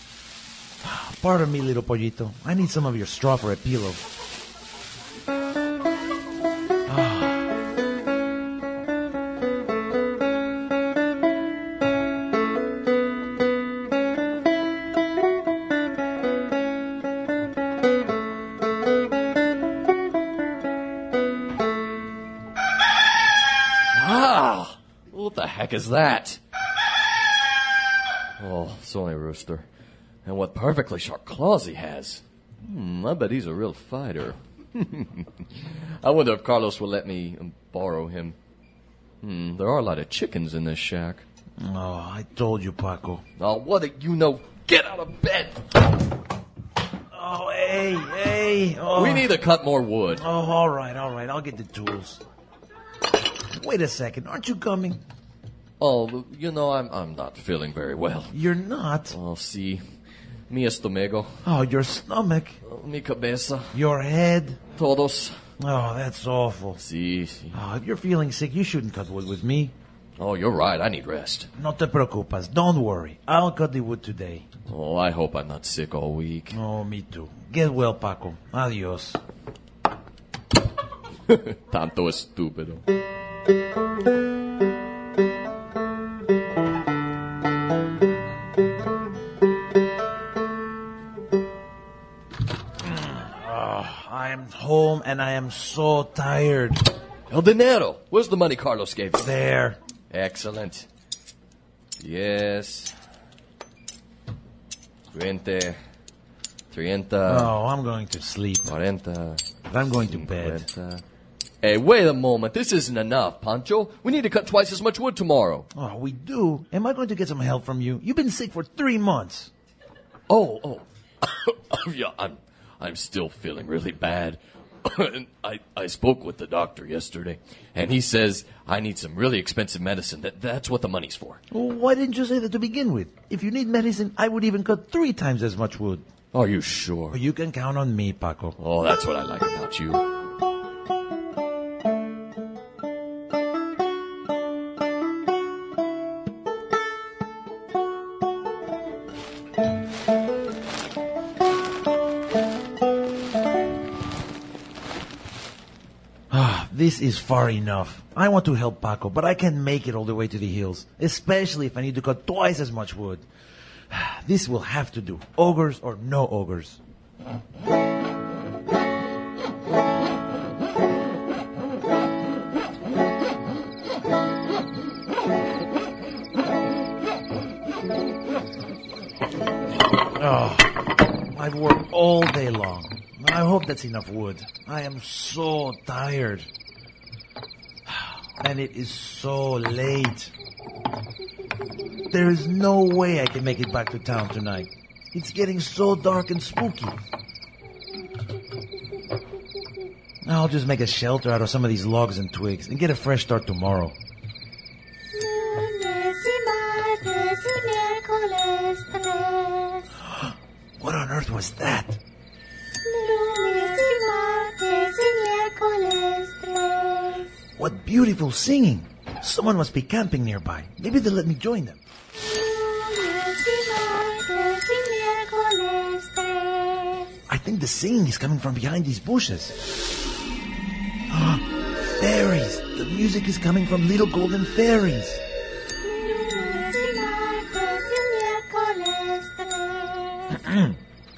Pardon me, little pollito. I need some of your straw for a pillow. Ah! What the heck is that? Oh, it's only a rooster. And what perfectly sharp claws he has. Hmm, I bet he's a real fighter. I wonder if Carlos will let me um, borrow him. Hmm, there are a lot of chickens in this shack. Oh, I told you, Paco. Oh, what do you know? Get out of bed! Oh, hey, hey. Oh, We need to cut more wood. oh all right, all right. I'll get the tools. Wait a second. Aren't you coming? Oh, you know, I'm, I'm not feeling very well. You're not. I'll see. Mi estómago, Oh, your stomach. mi cabeza, Your head. todos. Oh, that's awful. Sí, sí. Oh, if you're feeling sick, you shouldn't cut wood with me. Oh, you're right. I need rest. No te preocupas. Don't worry. I'll cut the wood today. Oh, I hope I'm not sick all week. Oh, me too. Get well, Paco. Adios. Tanto estúpido. Ah, I am home and I am so tired. El dinero. Where's the money Carlos gave you? There. Excellent. Yes. Veinte. Treinta. Oh, I'm going to sleep. Cuarenta. I'm going to bed. Cincuenta. Hey, wait a moment. This isn't enough, Pancho. We need to cut twice as much wood tomorrow. Oh, we do. Am I going to get some help from you? You've been sick for three months. Oh, oh. Oh, yeah, I'm, I'm still feeling really bad. And I, I spoke with the doctor yesterday, and he says I need some really expensive medicine. That, that's what the money's for. Well, why didn't you say that to begin with? If you need medicine, I would even cut three times as much wood. Are you sure? But you can count on me, Paco. Oh, that's what I like about you. Ah, This is far enough. I want to help Paco, but I can't make it all the way to the hills, especially if I need to cut twice as much wood. This will have to do. Ogres or no ogres. Oh, I've worked all day long. I hope that's enough wood. I am so tired. And it is so late. There is no way I can make it back to town tonight. It's getting so dark and spooky. I'll just make a shelter out of some of these logs and twigs and get a fresh start tomorrow. Lunes y martes y miércoles tres. What on earth was that? Lunes y martes y miércoles tres. What beautiful singing! Someone must be camping nearby. Maybe they'll let me join them. Lunes y martes y miércoles tres. I think the singing is coming from behind these bushes. Ah, fairies! The music is coming from little golden fairies. Oh, Lunes y martes y miércoles tres.